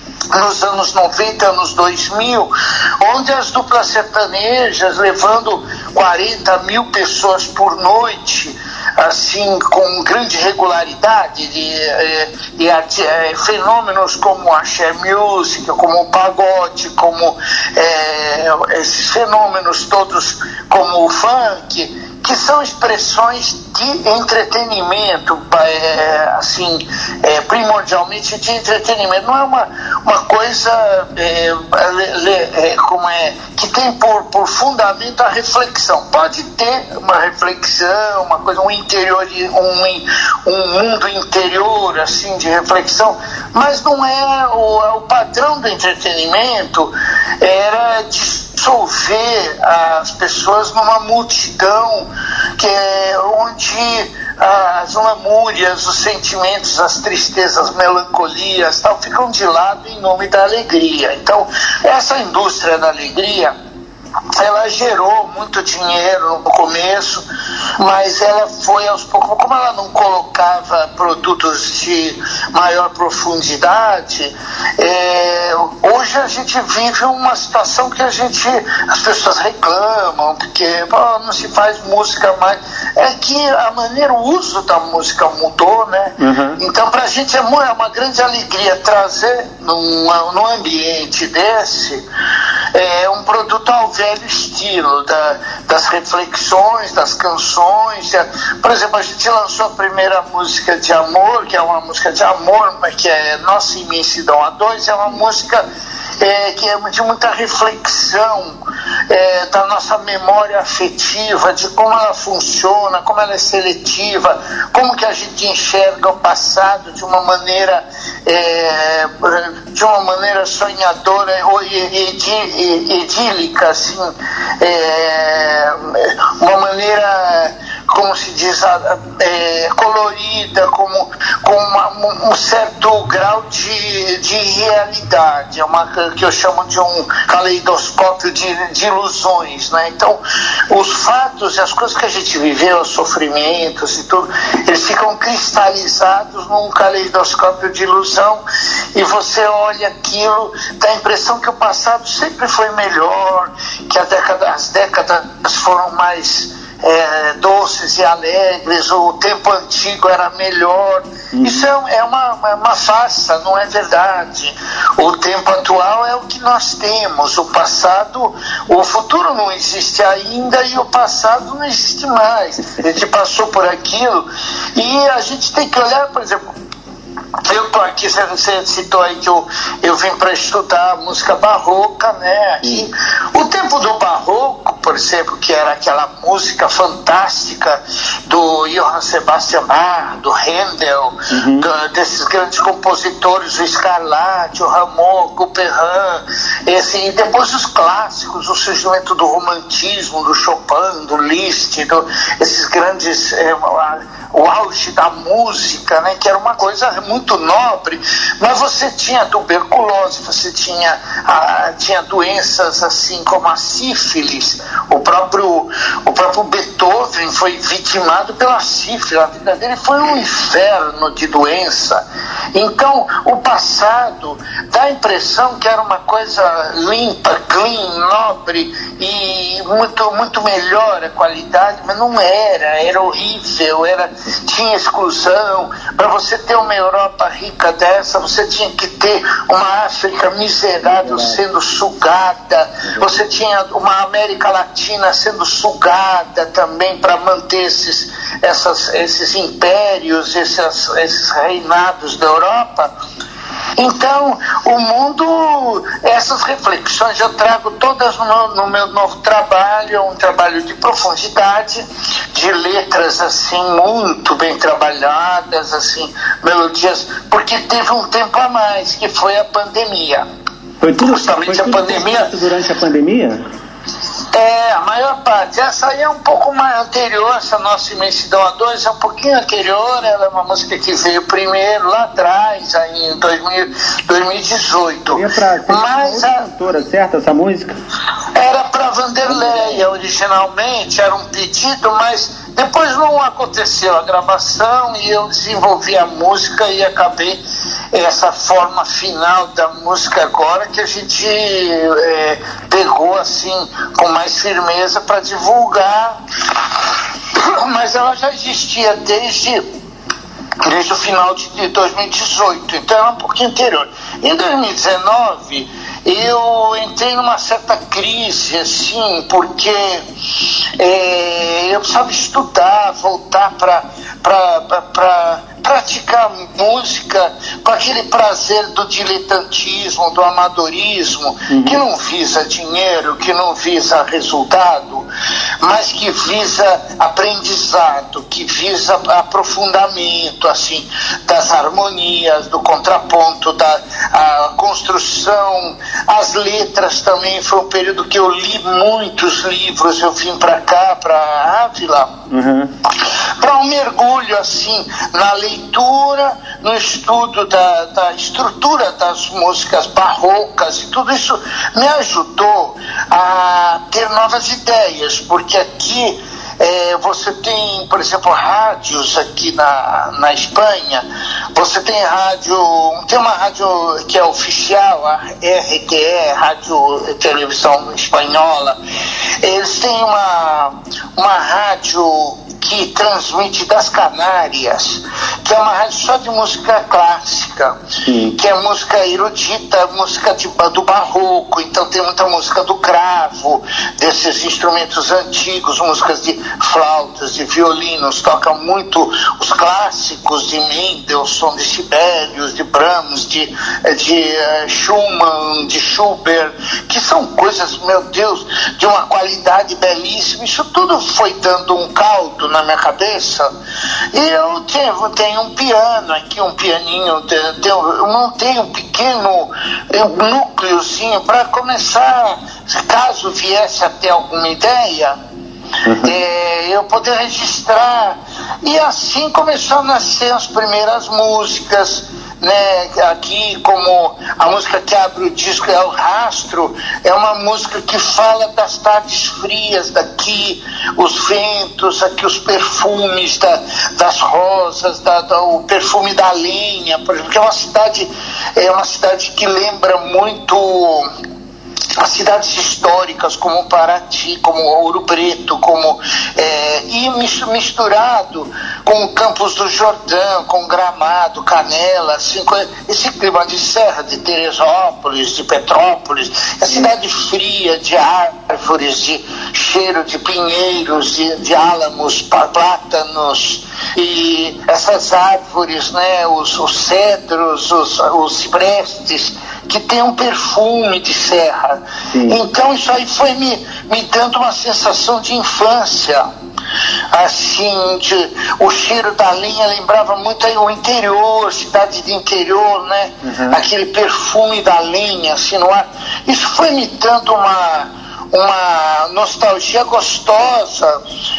nos anos 90, anos 2000, onde as duplas sertanejas levando 40 mil pessoas por noite, assim, com grande regularidade, de, eh, eh, fenômenos como a Axé Music, como o pagode, como é, esses fenômenos todos, como o funk, que são expressões de entretenimento, é, assim, é, primordialmente de entretenimento. Não é uma, uma coisa é, é, como é, que tem por, por fundamento a reflexão. Pode ter uma reflexão, uma coisa, um interior, um, um mundo interior assim de reflexão, mas não é o, o padrão do entretenimento era dissolver as pessoas numa multidão que é onde as lamúrias, os sentimentos, as tristezas, as melancolias tal, ficam de lado em nome da alegria. Então, essa indústria da alegria ela gerou muito dinheiro no começo, mas ela foi aos poucos, como ela não colocava produtos de maior profundidade, é, hoje a gente vive uma situação que a gente, as pessoas reclamam, porque pô, não se faz música mais. É que a maneira, o uso da música mudou, né? Uhum. Então pra gente é, é uma grande alegria trazer num, num ambiente desse é, um produto ao velho estilo, da, das reflexões, das canções. Por exemplo, a gente lançou a primeira música de amor, que é uma música de amor, que é Nossa Imensidão a Dois, é uma música é, que é de muita reflexão é, da nossa memória afetiva, de como ela funciona, como ela é seletiva, como que a gente enxerga o passado de uma maneira é, de uma maneira sonhadora ou idílica, assim, é, uma maneira como se diz, é, colorida, como, com uma, um certo grau de, de realidade, é uma que eu chamo de um caleidoscópio de, de ilusões. Né? Então, os fatos e as coisas que a gente viveu, os sofrimentos e tudo, eles ficam cristalizados num caleidoscópio de ilusão e você olha aquilo, dá a impressão que o passado sempre foi melhor, que década, as décadas foram mais é, doces e alegres, o tempo antigo era melhor. Uhum. Isso é, é uma, uma farsa, não é verdade. O tempo atual é o que nós temos, o passado, o futuro não existe ainda e o passado não existe mais. A gente passou por aquilo e a gente tem que olhar, por exemplo, eu tô aqui, você citou aí que eu, eu vim para estudar música barroca, né? O tempo do barroco, por exemplo, que era aquela música fantástica do Johann Sebastian Bach, do Handel, uhum. do, desses grandes compositores, o Scarlatti, o Rameau, o Couperin, esse, e depois os clássicos, o surgimento do romantismo, do Chopin, do Liszt, do, esses grandes. É, o auge da música, né, que era uma coisa muito nobre, mas você tinha tuberculose, você tinha, ah, tinha doenças assim como a sífilis, o próprio, o próprio Beethoven foi vitimado pela sífilis, a vida dele foi um inferno de doença. Então, o passado dá a impressão que era uma coisa limpa, clean, nobre e muito, muito melhor a qualidade, mas não era, era horrível, era, tinha exclusão. Para você ter uma Europa rica dessa, você tinha que ter uma África miserável sendo sugada, você tinha uma América Latina sendo sugada também para manter esses, essas, esses impérios, esses, esses reinados da Europa. Então, o mundo, essas reflexões eu trago todas no, no, meu novo trabalho, é um trabalho de profundidade, de letras assim muito bem trabalhadas, assim, melodias, porque teve um tempo a mais, que foi a pandemia. Foi tudo, Justamente foi tudo a pandemia. Durante a pandemia? É, a maior parte. Essa aí é um pouco mais anterior, essa nossa imensidão a dois é um pouquinho anterior, ela é uma música que veio primeiro lá atrás, aí em 2000, 2018. E pra, Mas a cantora, certo, essa música? Era para Vanderleia originalmente, era um pedido, mas depois não aconteceu a gravação e eu desenvolvi a música e acabei essa forma final da música agora que a gente é, pegou assim com mais firmeza para divulgar, mas ela já existia desde desde o final de 2018, então é um pouquinho anterior. Em 2019 eu entrei numa certa crise, assim, porque é, eu precisava estudar, voltar para praticar música com aquele prazer do diletantismo, do amadorismo, uhum. que não visa dinheiro, que não visa resultado, mas que visa aprendizado, que visa aprofundamento, assim, das harmonias, do contraponto, da construção, as letras também. Foi um período que eu li muitos livros, eu vim para cá, para Ávila, uhum. para um mergulho, assim, na leitura leitura, no estudo da, da estrutura das músicas barrocas e tudo isso me ajudou a ter novas ideias, porque aqui é, você tem, por exemplo, rádios aqui na, na Espanha, você tem rádio, tem uma rádio que é oficial, a RTE, Rádio Televisão Espanhola, eles têm uma, uma rádio que transmite das Canárias, que é uma rádio só de música clássica, Sim. que é música erudita, música de, do barroco, então tem muita música do cravo, desses instrumentos antigos, músicas de flautas, de violinos, toca muito os clássicos de Mendelssohn, de Sibelius, de Brahms, de, de uh, Schumann, de Schubert, que são coisas, meu Deus, de uma qualidade belíssima. Isso tudo foi dando um caldo na minha cabeça. E eu tenho, tenho um piano aqui, um pianinho, tenho, eu montei um pequeno núcleozinho para começar, caso viesse a ter alguma ideia, eu poder registrar. E assim começou a nascer as primeiras músicas né, aqui como a música que abre o disco é o Rastro, é uma música que fala das tardes frias daqui, os ventos, aqui os perfumes da, das rosas, da, da, o perfume da lenha, por exemplo, que é uma cidade, é uma cidade que lembra muito as cidades históricas como Paraty, como Ouro Preto, como é, e misturado com Campos do Jordão, com Gramado, Canela, assim, esse clima de serra, de Teresópolis, de Petrópolis, a cidade fria de árvores, de cheiro de pinheiros, de, de álamos, plátanos e essas árvores, né, os, os cedros, os, os ciprestes, que tem um perfume de serra. Sim. Então isso aí foi me, me dando uma sensação de infância. Assim, de, o cheiro da linha lembrava muito aí o interior, cidade de interior, né? Uhum. Aquele perfume da linha, assim, no ar. Isso foi me dando uma uma nostalgia gostosa